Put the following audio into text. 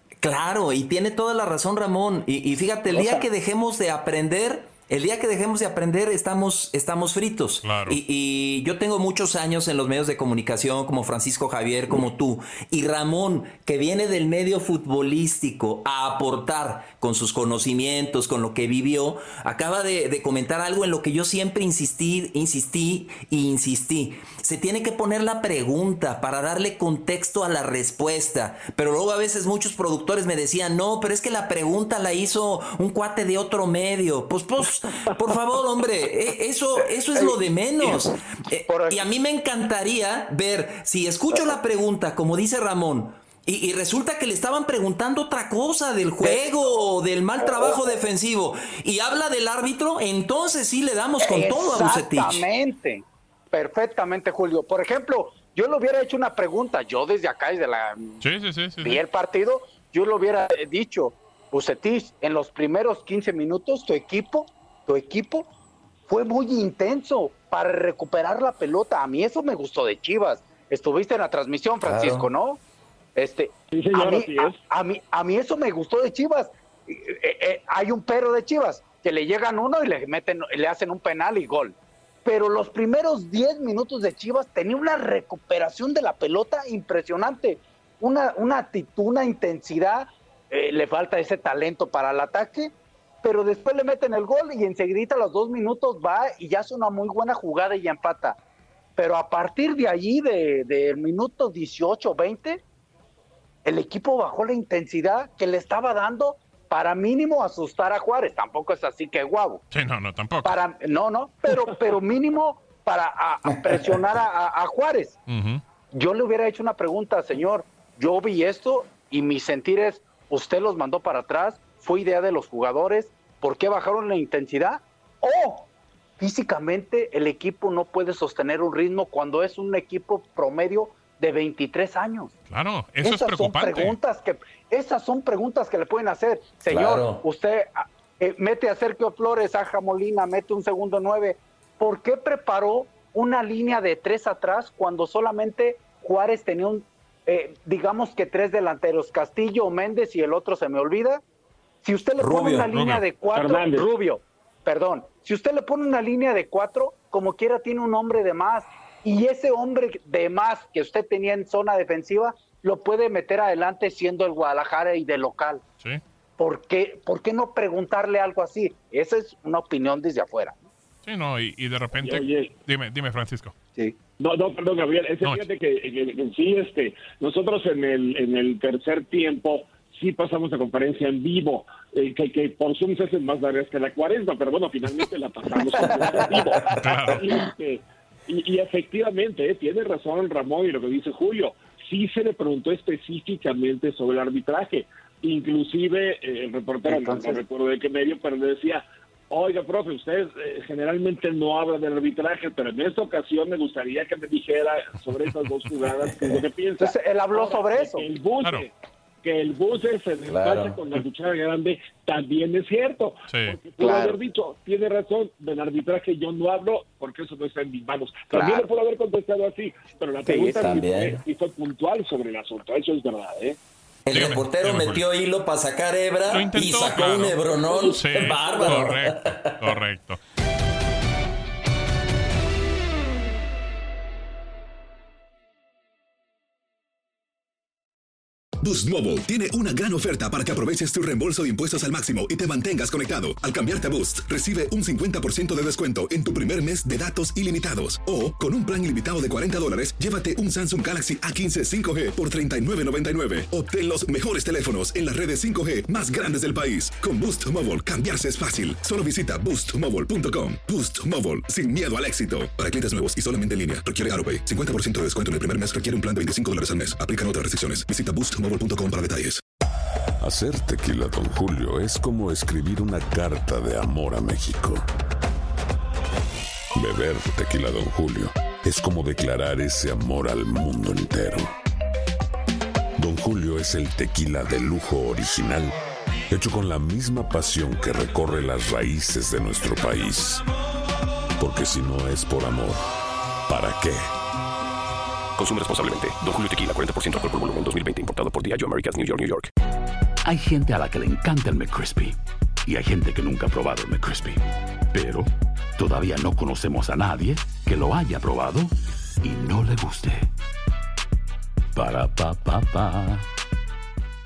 claro, y tiene toda la razón Ramón. Y, y fíjate, el día que dejemos de aprender, el día que dejemos de aprender, estamos, estamos fritos. Y, y yo tengo muchos años en los medios de comunicación, como Francisco Javier, como tú, y Ramón, que viene del medio futbolístico a aportar con sus conocimientos, con lo que vivió, acaba de, de comentar algo en lo que yo siempre insistí, insistí e insistí. Se tiene que poner la pregunta para darle contexto a la respuesta. Pero luego a veces muchos productores me decían, no, pero es que la pregunta la hizo un cuate de otro medio. Pues, pues, por favor, hombre, e- eso, eso es lo de menos. Eh, y a mí me encantaría ver si escucho la pregunta, como dice Ramón, y, y resulta que le estaban preguntando otra cosa del juego o del mal trabajo defensivo y habla del árbitro, entonces sí le damos con todo a Bucetich. Exactamente, perfectamente, Julio. Por ejemplo, yo le hubiera hecho una pregunta, yo desde acá, desde la Sí, sí, sí. sí, vi sí. el partido, yo le hubiera dicho, Bucetich, en los primeros 15 minutos, tu equipo, tu equipo fue muy intenso para recuperar la pelota. A mí eso me gustó de Chivas. Estuviste en la transmisión, Francisco, Claro. ¿no? Este, señor, a, mí, a, a mí, a mí eso me gustó de Chivas. Eh, eh, eh, hay un pero de Chivas, que le llegan uno y le meten, le hacen un penal y gol. Pero los primeros 10 minutos de Chivas tenía una recuperación de la pelota impresionante. Una, una actitud, una intensidad. eh, le falta ese talento para el ataque. Pero después le meten el gol y enseguida a los dos minutos va y ya hace una muy buena jugada y empata. Pero a partir de allí, del de, minuto 18, 20, el equipo bajó la intensidad que le estaba dando para mínimo asustar a Juárez. Tampoco es así que guau. Sí, no, no, tampoco. Para, no, no, pero, pero mínimo para a- a presionar a, Juárez. Yo le hubiera hecho una pregunta, señor. Yo vi esto y mi sentir es, usted los mandó para atrás, fue idea de los jugadores, ¿por qué bajaron la intensidad? O físicamente el equipo no puede sostener un ritmo cuando es un equipo promedio de 23 años. Claro, eso es esas son preocupante. preguntas que esas son preguntas que le pueden hacer, señor. Claro. Usted ah, eh, mete a Sergio Flores, a Jamolina, mete un segundo nueve. ¿Por qué preparó una línea de tres atrás cuando solamente Juárez tenía un, eh, digamos que tres delanteros, Castillo, Méndez y el otro se me olvida? Si usted le pone Rubio, una línea Rubio. de cuatro. Rubio, perdón, si usted le pone una línea de cuatro, como quiera tiene un hombre de más. Y ese hombre de más que usted tenía en zona defensiva, lo puede meter adelante siendo el Guadalajara y de local. Sí. ¿Por qué, ¿Por qué no preguntarle algo así? Esa es una opinión desde afuera. Sí, no, y, y de repente. Oye. Dime, dime, Francisco. Sí. No, no, perdón, Gabriel. Es que No. fíjate que, que- que sí, este, nosotros en el, en el tercer tiempo sí pasamos la conferencia en vivo, eh, que, que por Zoom se hacen más largas que la 40, pero bueno, finalmente la pasamos en vivo. Y, este, y, y efectivamente, eh, tiene razón Ramón y lo que dice Julio, sí se le preguntó específicamente sobre el arbitraje. Inclusive eh, el reportero, no- Entonces- no recuerdo de qué medio, pero le decía, Oiga, profe, usted eh, generalmente no habla del arbitraje, pero en esta ocasión me gustaría que me dijera sobre esas dos jugadas qué es lo que piensa. Entonces, él habló Ahora, sobre eso. El Claro. Que el buce se despacha Claro. con la cuchara grande también es cierto. Sí. Porque pudo Claro. haber dicho, tiene razón, del arbitraje yo no hablo porque eso no está en mis manos. También Claro. le puedo haber contestado así, pero la Sí, pregunta sí también. fue, sí fue puntual sobre el asunto, eso es verdad, ¿eh? El Dígame, reportero dígame, metió hilo para sacar hebra Lo y sacó claro. un hebronón Sí, bárbaro. correcto, correcto. Boost Mobile tiene una gran oferta para que aproveches tu reembolso de impuestos al máximo y te mantengas conectado. Al cambiarte a Boost, recibe un 50% de descuento en tu primer mes de datos ilimitados. O, con un plan ilimitado de 40 dólares, llévate un Samsung Galaxy A15 5G por $39.99. Obtén los mejores teléfonos en las redes 5G más grandes del país. Con Boost Mobile, cambiarse es fácil. Solo visita boostmobile.com. Boost Mobile, sin miedo al éxito. Para clientes nuevos y solamente en línea, requiere AroPay. 50% de descuento en el primer mes requiere un plan de 25 dólares al mes. Aplican otras restricciones. Visita para detalles. Hacer tequila, Don Julio, es como escribir una carta de amor a México. Beber tequila, Don Julio, es como declarar ese amor al mundo entero. Don Julio es el tequila de lujo original, hecho con la misma pasión que recorre las raíces de nuestro país. Porque si no es por amor, ¿para qué? Consume responsablemente. Don Julio Tequila, 40% alcohol por volumen, 2020. Importado por Diageo Americas, New York, New York. Hay gente a la que le encanta el McCrispy. Y hay gente que nunca ha probado el McCrispy. Pero todavía no conocemos a nadie que lo haya probado y no le guste. Para, pa, pa, pa.